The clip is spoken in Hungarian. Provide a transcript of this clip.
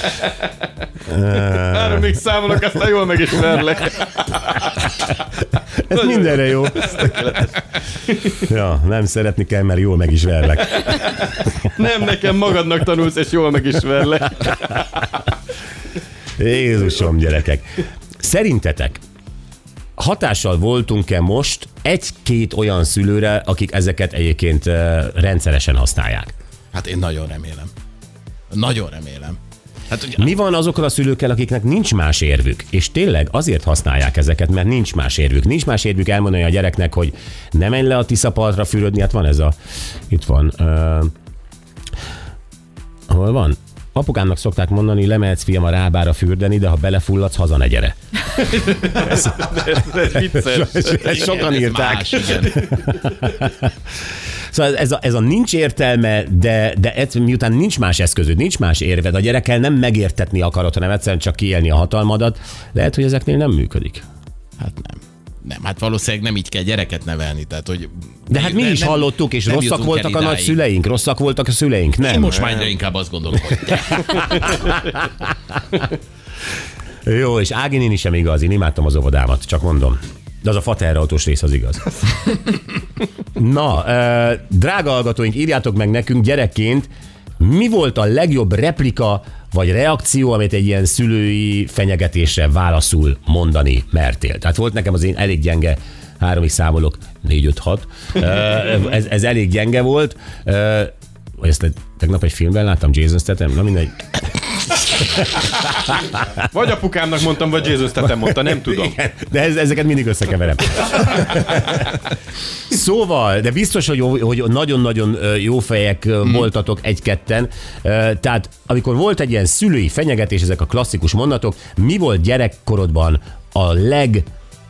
Erre még számolok, aztán jól meg is verlek. Ez mindenre jó. Ja, nem szeretni kell, mert jól meg is verlek. Nem nekem magadnak tanulsz, és jól meg is verlek. Jézusom, gyerekek. Szerintetek hatással voltunk-e most egy-két olyan szülőre, akik ezeket egyébként eh, rendszeresen használják? Hát én nagyon remélem. Nagyon remélem. Hát ugye, Mi van azokkal a szülőkkel, akiknek nincs más érvük? És tényleg azért használják ezeket, mert nincs más érvük. Nincs más érvük elmondani a gyereknek, hogy nem menj le a tiszapartra fürödni. Hát van ez a... Itt van. Uh, hol van? Apukámnak szokták mondani, lemehetsz fiam a rábára fürdeni, de ha belefulladsz, haza ne gyere. Ez vicces. Ezt sokan ez írták. Más, igen. Szóval ez a, ez a nincs értelme, de, de ez, miután nincs más eszközöd, nincs más érved, a gyerekkel nem megértetni akarod, hanem egyszerűen csak kiélni a hatalmadat, lehet, hogy ezeknél nem működik. Hát nem. Nem, hát valószínűleg nem így kell gyereket nevelni. Tehát, hogy De hát mi Ne- is nem- hallottuk, és nem rosszak jutunk voltak el a idáig. nagyszüleink, rosszak voltak a szüleink, Én nem? most már egyre inkább azt gondolom, hogy de. Jó, és Ági néni sem igaz, én imádtam az óvodámat, csak mondom. De az a faterautós rész az igaz. Na, ö, drága hallgatóink, írjátok meg nekünk gyerekként, mi volt a legjobb replika vagy reakció, amit egy ilyen szülői fenyegetésre válaszul mondani mertél? Tehát volt nekem az én elég gyenge háromig számolok, 4 5 6. Ez, ez elég gyenge volt. Ö, Vagy ezt tegnap egy filmben láttam, Jason Statham, na mindegy. Vagy apukámnak mondtam, vagy Jézus tettem mondta, nem tudom. Igen, de ez, ezeket mindig összekeverem. Szóval, de biztos, hogy, jó- hogy nagyon-nagyon ö, jó fejek hmm. voltatok egy-ketten. Ö, Tehát amikor volt egy ilyen szülői fenyegetés, ezek a klasszikus mondatok, mi volt gyerekkorodban a leg